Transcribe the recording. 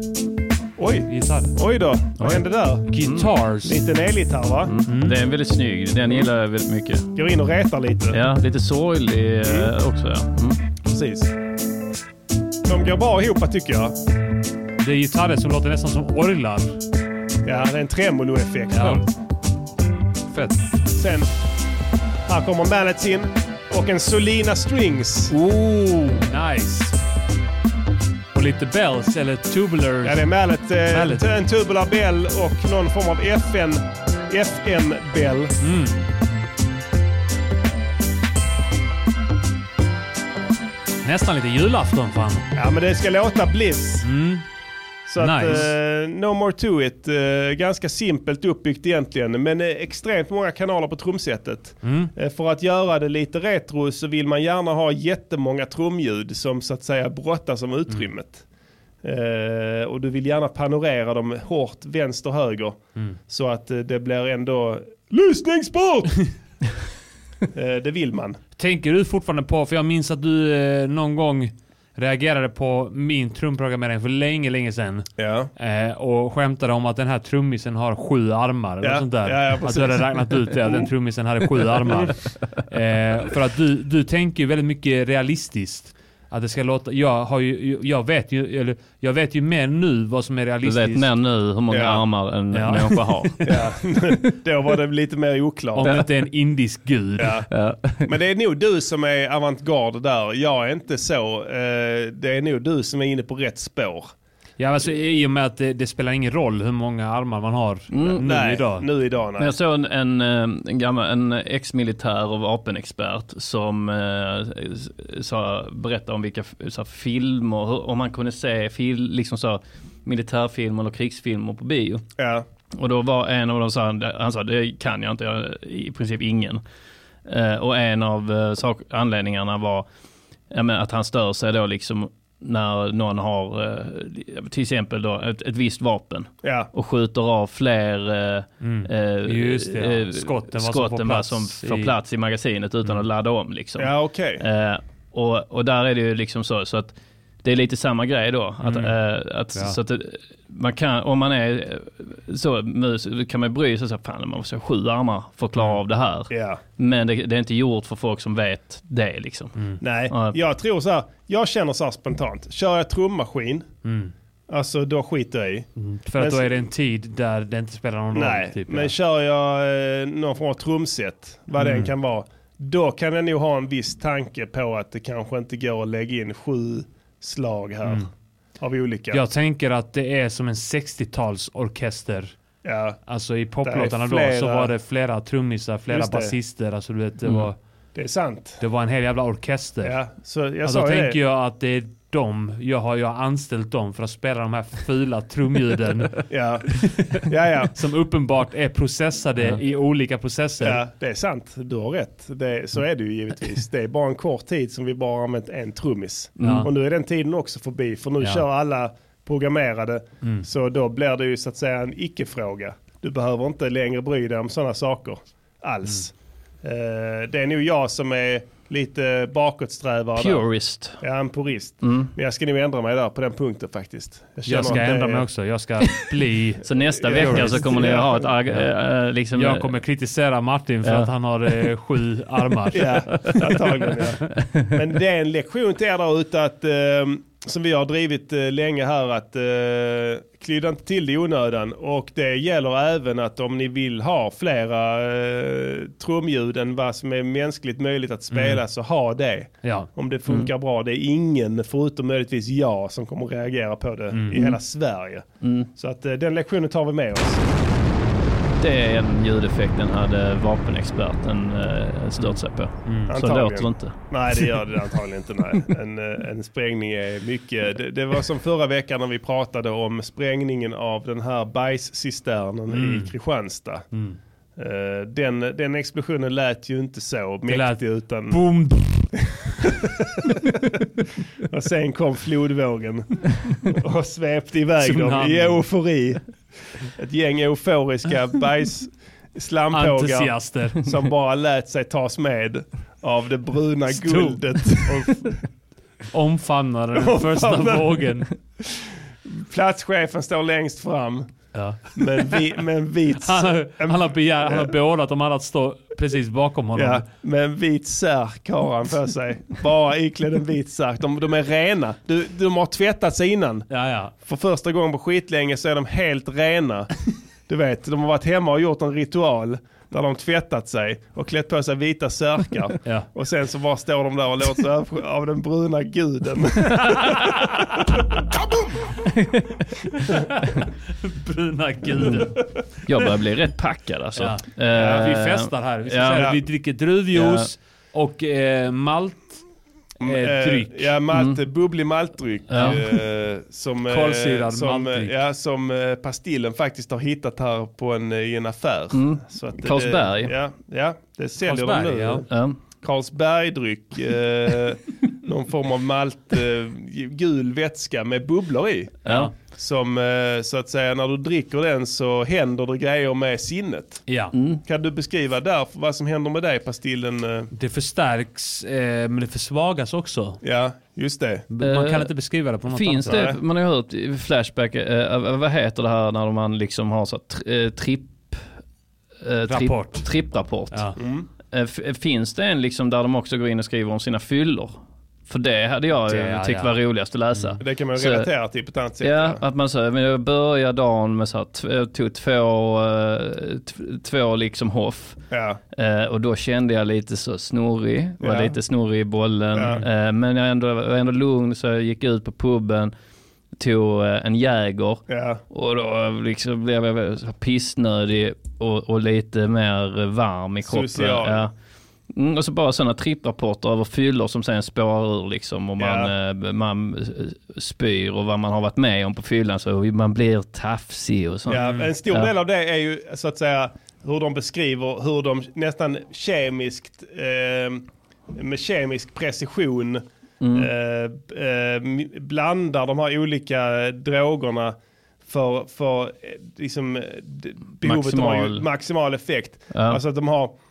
Oj, Gitarr. oj då. Vad hände där? Guitars. Lite en elgitarr va? Mm. Den är väldigt snygg. Den gillar jag väldigt mycket. Går in och retar lite. Ja, lite sorglig eh, också. Ja. Mm. Precis. De går bra ihop tycker jag. Det är gitarrer som låter nästan som orglar. Ja, det är en tremolo-effekt. Ja. Fett. Sen, här kommer Mallets in och en Solina Strings. Oh, nice. Och lite bells eller tubulars. Ja, det är Mallet, eh, Mallet. en tubular bell och någon form av FN, FM-bell. Mm. Nästan lite julafton fan. Ja, men det ska låta Bliss. Mm. Så att, Nice. eh, no more to it. Eh, ganska simpelt uppbyggt egentligen, men eh, extremt många kanaler på trumsetet. Mm. För att göra det lite retro så vill man gärna ha jättemånga trumljud som så att säga brottas om utrymmet. Eh, och du vill gärna panorera dem hårt vänster-höger Mm. så att det blir ändå lyssningsbart. det vill man. Tänker du fortfarande på, för jag minns att du någon gång reagerade på min trumprogrammering för länge, länge sedan. Ja. Eh, och skämtade om att den här trummisen har sju armar eller Ja, sånt där. ja, att du hade räknat ut det, att den trummisen hade sju armar. Eh, för att du, du tänker ju väldigt mycket realistiskt. Att det ska låta, jag har ju, jag vet ju, eller jag vet ju mer nu vad som är Du realistiskt. vet mer nu hur många Ja. armar en Ja. människa har. Ja. Då var det lite mer oklart. Om det inte är en indisk gud. Ja. Ja. Men det är nog du som är avantgarde där. Jag är inte så. Eh, det är nog du som är inne på rätt spår. Ja, alltså, I och med att det, det spelar ingen roll hur många armar man har Mm, nu nej, idag. nu idag Men nej. jag såg en, en, eh, en, gammal, en ex-militär och vapenexpert som eh, sa, berättade om vilka så här, filmer, hur, om man kunde se fil, liksom så, här, militärfilmer eller krigsfilmer på bio. Ja. Och då var en av dem, så han, han sa det kan jag inte, jag, i princip ingen. Eh, och en av eh, sak, anledningarna var ja, men att han stör sig då liksom när någon har eh, till exempel då ett, ett visst vapen Ja. och skjuter av fler eh, Mm. eh, Just det, ja. eh, Skotten vad som skotten får plats som får i- plats i magasinet utan Mm. att ladda om. Liksom. Ja, okej. Eh, och, och där är det ju liksom så, så att det är lite samma grej då. Att, Mm. eh, att, Ja. så att det, man kan, om man är eh, så mus, kan man bry sig så fan man måste ha sju armar för att klara Mm. av det här. Ja. Men det, det är inte gjort för folk som vet det liksom. Mm. Nej, Ja. jag tror så här. Jag känner så här spontant. Kör jag trummaskin, Mm. alltså då skiter jag i. För att Men- då är det en tid där det inte spelar någon Nej, roll. Typ, men ja. kör jag eh, någon form av trumset, vad Mm. den kan vara, då kan jag nog ha en viss tanke på att det kanske inte går att lägga in sju slag här Mm. av olika. Jag tänker att det är som en 60-talsorkester. Ja, Alltså i poplåtarna då så var det flera trummisar, flera basister. Alltså du vet, det, Mm. var, det är sant. det var en hel jävla orkester. Ja, så jag och sa då tänker det. jag att det är dem, jag har, jag har anställt dem för att spela de här fula trumljuden Ja. ja, ja. som uppenbart är processade Ja. i olika processer. Ja, det är sant. Du har rätt. Det, så är det ju givetvis. Det är bara en kort tid som vi bara har använt en trummis. Ja. Och nu är den tiden också förbi. För nu Ja. kör alla programmerade. Mm. Så då blir det ju så att säga en icke-fråga. Du behöver inte längre bry dig om sådana saker alls. Mm. Eh, det är nog jag som är lite bakåtsträvare. där. Purist. Jag är en purist. Mm. Men jag ska nog ändra mig där på den punkten faktiskt. känner Jag ska ändra är- mig också. Jag ska bli... Så nästa Ja, vecka så kommer ni att ha ett arg- äh, liksom, Jag kommer kritisera Martin för Ja. att han har eh, sju armar. Ja, antagligen ja. Men det är en lektion till er där ute att, eh, som vi har drivit eh, länge här, att eh, klydda inte till det i onödan. Och det gäller även att om ni vill ha flera eh, trumljud än vad som är mänskligt möjligt att spela Mm. så ha det. Ja. Om det funkar bra. Det är ingen, förutom möjligtvis jag, som kommer reagera på det Mm. i hela Sverige. Mm. Så att eh, den lektionen tar vi med oss. Det är en ljudeffekten hade vapenexperten eh, stört sig på. Mm. Så låter det inte. Nej det gör det antagligen inte. Nej. En, eh, en sprängning är mycket. Det, det var som förra veckan när vi pratade om sprängningen av den här bajscisternen Mm. i Kristianstad. Mm. Eh, Den, den explosionen lät ju inte så lät mäktig utan Boom! och sen kom flodvågen och svepte iväg dem i eufori. Ett gäng euforiska bajs slampågar som bara lät sig tas med av det bruna Stod. guldet. Omfamnade den första vågen. Platschefen står längst fram Ja. med, vi, med en vit, Han, har- han har, begär, han har beordrat de andra att stå precis bakom honom. ja, med en vit särk har han på sig. Bara iklädd en vit särk. De, de är rena. Du, de har tvättat sig innan. ja, ja. För första gången på skitlänge så är de helt rena. Du vet, de har varit hemma och gjort en ritual där de tvättat sig och klätt på sig vita särkar. ja. Och sen så bara står de där och låter sig av, den bruna guden. Bruna guden. Jag börjar bli rätt packad alltså. Ja. Eh, Ja, vi festar här. Vi, ska ja. vi dricker druvjuice och eh, malt. Eh, dryck. Eh, Ja, malt, bubblig maltdryck. Ja. Eh, som, eh, som, maltdryck. eh, Ja, som eh, Pastillen faktiskt har hittat här på en, eh, i en affär. Mm. Så att Carlsberg. Ja, ja, det säljer de Carlsberg, nu. ja. Ja. Carlsbergdryck. Någon form av malt, eh, gul vätska med bubblor i. Ja. Som eh, så att säga när du dricker den så händer det grejer med sinnet. Ja. Mm. Kan du beskriva därför vad som händer med dig Pastillen? eh? Det förstärks, eh, men det försvagas också. Ja, just det. Man kan inte beskriva det på något Finns annat Nej. det, man har ju hört i Flashback, eh, vad heter det här när man liksom har så eh, tripp... eh, tripp- Rapport. Tripprapport. Ja. Mm. Finns det en liksom där de också går in och skriver om sina fyllor? För det hade jag Det, tyckt ja. var roligast att läsa. Det kan man ju Så- relatera till på ett annat sätt. Ja, att man säger, men jag börjar dagen med så här, jag tog två, eh, två liksom hoff. Ja. Eh, och då kände jag lite så snorrig, var Ja. lite snorrig i bollen. Ja. Eh, men jag ändå, var ändå lugn så jag gick ut på puben, tog eh, en Jäger Ja. och då liksom blev jag så pissnödig och, och lite mer varm i kroppen. Social. Ja. Mm, och så bara sådana tripprapporter över fyllor som sen spårar ur liksom och man, eh, man eh, spyr och vad man har varit med om på fyllan så man blir tafsig och sånt. Ja, en stor Ja. del av det är ju så att säga hur de beskriver hur de nästan kemiskt, eh, med kemisk precision Mm. eh, eh, blandar de här olika drogerna för, för eh, liksom, eh, behovet av Maximal- maximal effekt. Ja. Alltså att de har,